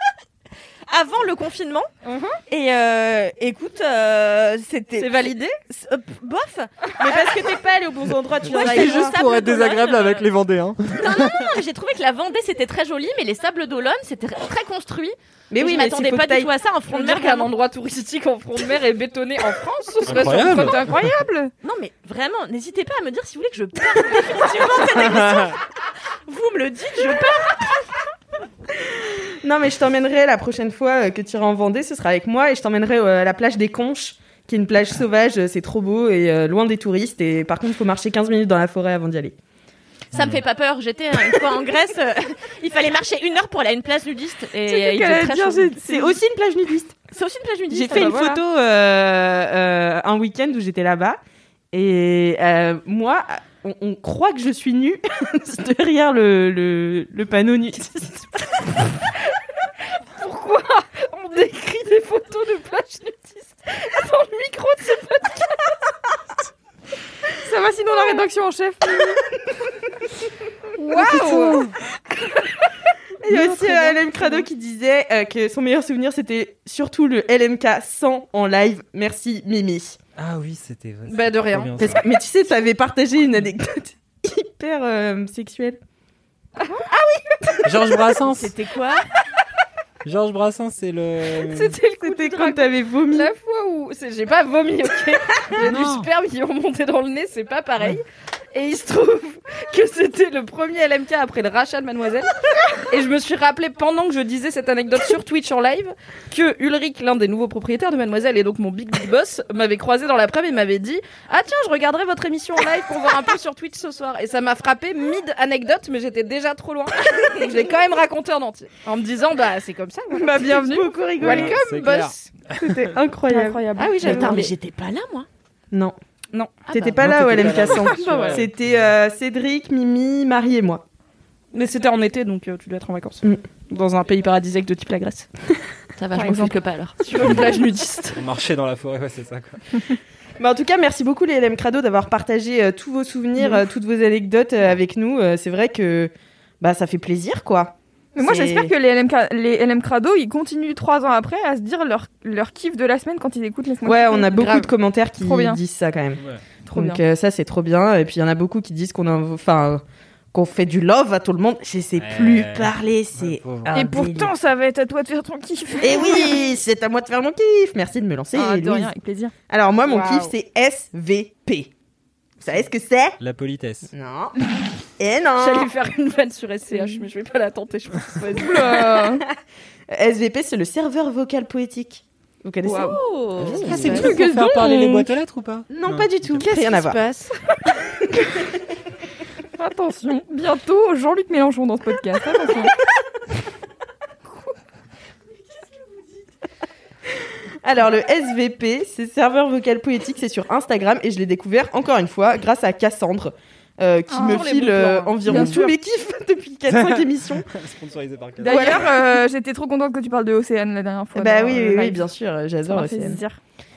avant le confinement. Mhm. Et euh, écoute, euh, c'était. C'est validé C'est- euh, p- Bof Mais parce que t'es pas allé au bon endroit, tu Moi, vois. je fais juste pour être désagréable avec les Vendéens. Non, mais Ah, j'ai trouvé que la Vendée c'était très joli, mais les sables d'Olonne c'était très construit. Mais Et oui, je mais m'attendais s'il pas faut que du tout à ça en Je front veux de dire mer. qu'un vraiment. endroit touristique en front de mer est bétonné en France, ce serait Incroyable. sans doute incroyable. Non, mais vraiment, n'hésitez pas à me dire si vous voulez que je parte définitivement de cette émission. Vous me le dites, je pars. Non, mais je t'emmènerai la prochaine fois euh, que tu iras en Vendée, ce sera avec moi et je t'emmènerai euh, à la plage des Conches, qui est une plage sauvage, euh, c'est trop beau et euh, loin des touristes. Et par contre, il faut marcher 15 minutes dans la forêt avant d'y aller. Ça me fait pas peur. J'étais euh, une fois en Grèce, euh, il fallait marcher une heure pour aller à une place nudiste. Et C'est il faisait qu'elle allait très dire, chaud. j'ai- C'est aussi une plage nudiste. C'est aussi une plage nudiste. J'ai fait Ah une bah voilà. photo euh, euh, un week-end où j'étais là-bas et euh, moi, on, on croit que je suis nue derrière le, le, le panneau nu. Pourquoi on décrit des photos de plages nudistes dans le micro de ces Ça va sinon la rédaction en chef Waouh Il y a aussi euh, LM Crado qui disait euh, que son meilleur souvenir c'était surtout le LMK 100 en live. Merci Mimi. Ah oui, c'était vrai. Bah, de rien. Trop bien, Parce ça. que- mais tu sais, t'avais partagé une anecdote hyper euh, sexuelle. Georges Brassens. C'était quoi Georges Brassens, c'est le. C'était le coup C'était de quand dragon. t'avais vomi. La fois où c'est- j'ai pas vomi, ok, j'ai du Non. sperme qui est remonté dans le nez, c'est pas pareil. Et il se trouve que c'était le premier LMK après le rachat de Mademoiselle. Et je me suis rappelé pendant que je disais cette anecdote sur Twitch en live que Ulrich, l'un des nouveaux propriétaires de Mademoiselle et donc mon big big boss, m'avait croisé dans l'après-midi et m'avait dit Ah tiens, je regarderai votre émission en live pour voir un peu sur Twitch ce soir. Et ça m'a frappé mid anecdote, mais j'étais déjà trop loin. Donc je l'ai quand même raconté en entier. En me disant Bah c'est comme ça. voilà. Bah, bienvenue. Beaucoup Voilà, rigolé. c'est Welcome, clair. boss. C'était incroyable. Incroyable. Ah oui, Mais j'avais Attends, mais oublié. j'étais pas là moi. Non. Non. Ah T'étais bah, pas là non, au t'étais pas là. LMK 100. Ah, Bah, voilà. C'était euh, Cédric, Mimi, Marie et moi. Mais c'était en été, donc euh, tu dois être en vacances. Mm. Dans un pays paradisiaque de type la Grèce. Ça va, Par je m'en fous que pas alors. Sur une plage nudiste. On marchait dans la forêt, ouais, c'est ça. Quoi. Mais en tout cas, merci beaucoup les LM Crado d'avoir partagé euh, tous vos souvenirs, euh, toutes vos anecdotes euh, avec nous. Euh, c'est vrai que bah ça fait plaisir quoi. Mais moi, C'est- j'espère que les LM, les LM Crado, ils continuent trois ans après à se dire leur, leur kiff de la semaine quand ils écoutent les Ouais, on a beaucoup Grave. de commentaires qui Trop bien. disent ça quand même. Ouais. Trop Donc bien. euh, ça c'est trop bien et puis il y en a beaucoup qui disent qu'on a enfin euh, qu'on fait du love à tout le monde. Je sais Ouais. plus parler, c'est Ouais, pauvre. un Et délire. pourtant, ça va être à toi de faire ton kiff. Et Eh oui, c'est à moi de faire mon kiff. Merci de me lancer. Ah, de Louise. rien, avec plaisir. Alors moi mon Wow. kiff c'est SVP. Vous savez ce que c'est La politesse. Non. Et non. J'allais faire une vanne sur SCH, mais je vais pas la tenter, je pense. Vas-y. SVP c'est le serveur vocal poétique. Vous connaissez Oh. Ah, c'est Ouais. truc Qu'est-ce pour faire donc parler les boîtes aux lettres ou pas Non, pas du tout. ok. Rien à voir. passe Attention, bientôt Jean-Luc Mélenchon dans ce podcast. Attention. Alors, le SVP, c'est serveur vocal poétique, c'est sur Instagram et je l'ai découvert encore une fois grâce à Cassandre. euh, qui Ah, me les file bons euh, plans. environ Bien tous sûr. mes kiffs depuis 4-5 émissions. Sponsorisé par Canon. D'ailleurs, euh, j'étais trop contente que tu parles de Océane la dernière fois. bah dans oui, le oui, oui, live. bien sûr, Ça j'adore m'a fait OCM. plaisir.